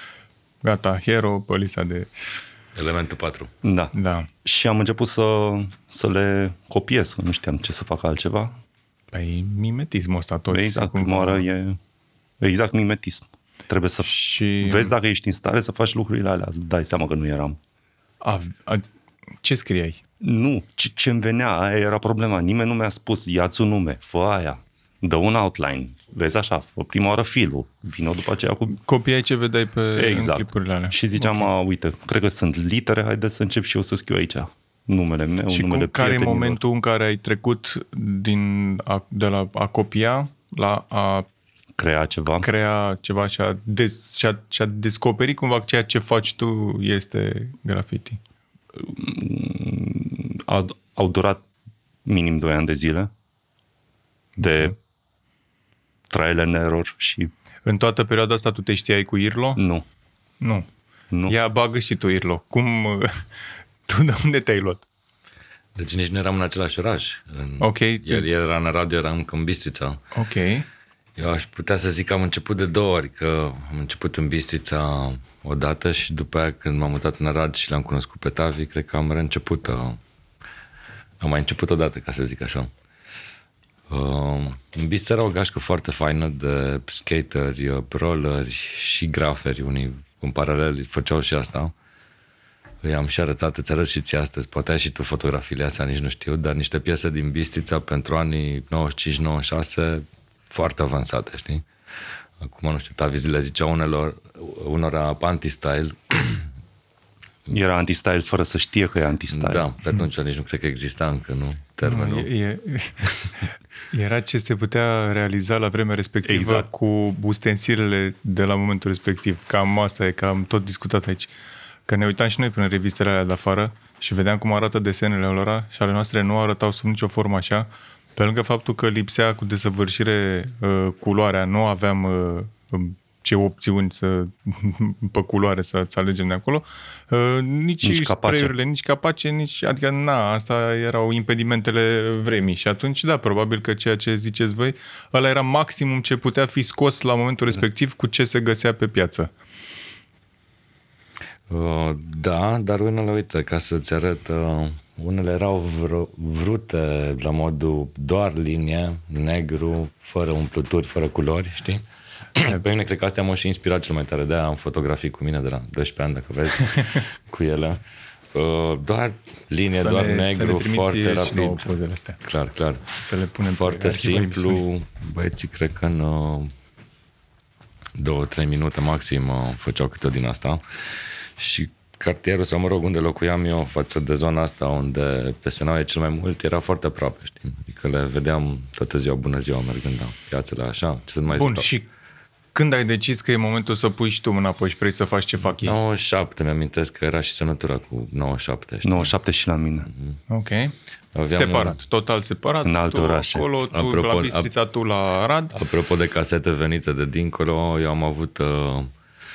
Gata, hero pe lista de... Elementul 4. Da. Da. Și am început să, să le copiez, că nu știam ce să fac altceva. Păi mimetismul ăsta tot. Exact, cum oară e exact mimetism. Trebuie să Și... Vezi dacă ești în stare să faci lucrurile alea. Îți dai seama că nu eram. A, a, ce scriai? Nu, ce, ce îmi venea, aia era problema. Nimeni nu mi-a spus, ia-ți un nume, fă aia, dă un outline, vezi așa, fă prima oară filul, vină după aceea cu... Copiai ce vedeai pe exact. în Exact. clipurile alea. Și ziceam, a, uite, cred că sunt litere, haide să încep și eu să scriu aici numele meu, și numele cum, care e prietenilor. momentul în care ai trecut din, a, de la a copia la a Crea ceva. crea ceva și a, des, și, a, și a descoperi cumva că ceea ce faci tu este graffiti? au, au durat minim 2 ani de zile de trial and error și În toată perioada asta tu te știai cu Irlo? nu. Nu. Nu. Ia bagă și tu Irlo. Cum... Tu de unde te-ai luat? Deci nici nu eram în același oraș. În... Ok. El, el era în radio, eram în Bistrița. Ok. Eu aș putea să zic că am început de două ori, că am început în Bistrița odată și după aia când m-am mutat în Arad și l-am cunoscut pe Tavi, cred că am reînceput uh, am mai început odată, ca să zic așa. Uh, în Bistrița era o gașcă foarte faină de skateri, uh, rolleri și graferi, unii în paralel făceau și asta. Îi Păi am și arătat, îți arăt și ți astăzi, poate ai și tu fotografiile astea, nici nu știu, dar niște piese din Bistrița pentru anii 95-96, foarte avansate, știi? Acum, nu știu, Taviz le zicea unelor, unora anti-style, Era anti-style fără să știe că e anti-style. da, pe atunci nici nu cred că exista încă, nu? Termenul. E, e, era ce se putea realiza la vremea respectivă exact. Exact. cu ustensilele de la momentul respectiv. Cam asta e, că am tot discutat aici. Că ne uitam și noi prin revistele alea de afară și vedeam cum arată desenele lor și ale noastre nu arătau sub nicio formă așa. Pe lângă faptul că lipsea cu desăvârșire uh, culoarea, nu aveam uh, ce opțiuni să, pe culoare să, să alegem de acolo, uh, nici, nici Nici capace. spray capacele, nici capace, nici... Adică, na, asta erau impedimentele vremii. Și atunci, da, probabil că ceea ce ziceți voi, ăla era maximum ce putea fi scos la momentul respectiv cu ce se găsea pe piață. Uh, da, dar unele, uite, ca să-ți arăt, uh, unele erau vr- vrute la modul doar linie, negru, fără umpluturi, fără culori, știi? Pe mine cred că astea m-au și inspirat cel mai tare, de-aia am fotografii cu mine de la 12 ani, dacă vezi, cu ele. Uh, doar linie, Să doar ne- să ne negru, trimiți foarte și nouă rapid. pozele astea. Clar, clar. Să le punem pe Foarte arhiva simplu. Băieții, cred că în uh, două, trei minute maxim uh, făceau câte o din asta. Și cartierul, sau mă rog, unde locuiam eu față de zona asta unde desenau e cel mai mult, era foarte aproape, știi? Adică le vedeam toată ziua, bună ziua, mergând la piațele așa, ce să mai Bun, zic. și când ai decis că e momentul să pui și tu mâna pe și vrei să faci ce fac ei? 97, mi-amintesc că era și semnătura cu 97, știi? 97 și la mine. Ok. Aveam separat, total separat. În alt tu oraș. Acolo, tu Apropo, la Bistrița, tu la Arad. Apropo de casete venite de dincolo, eu am avut uh,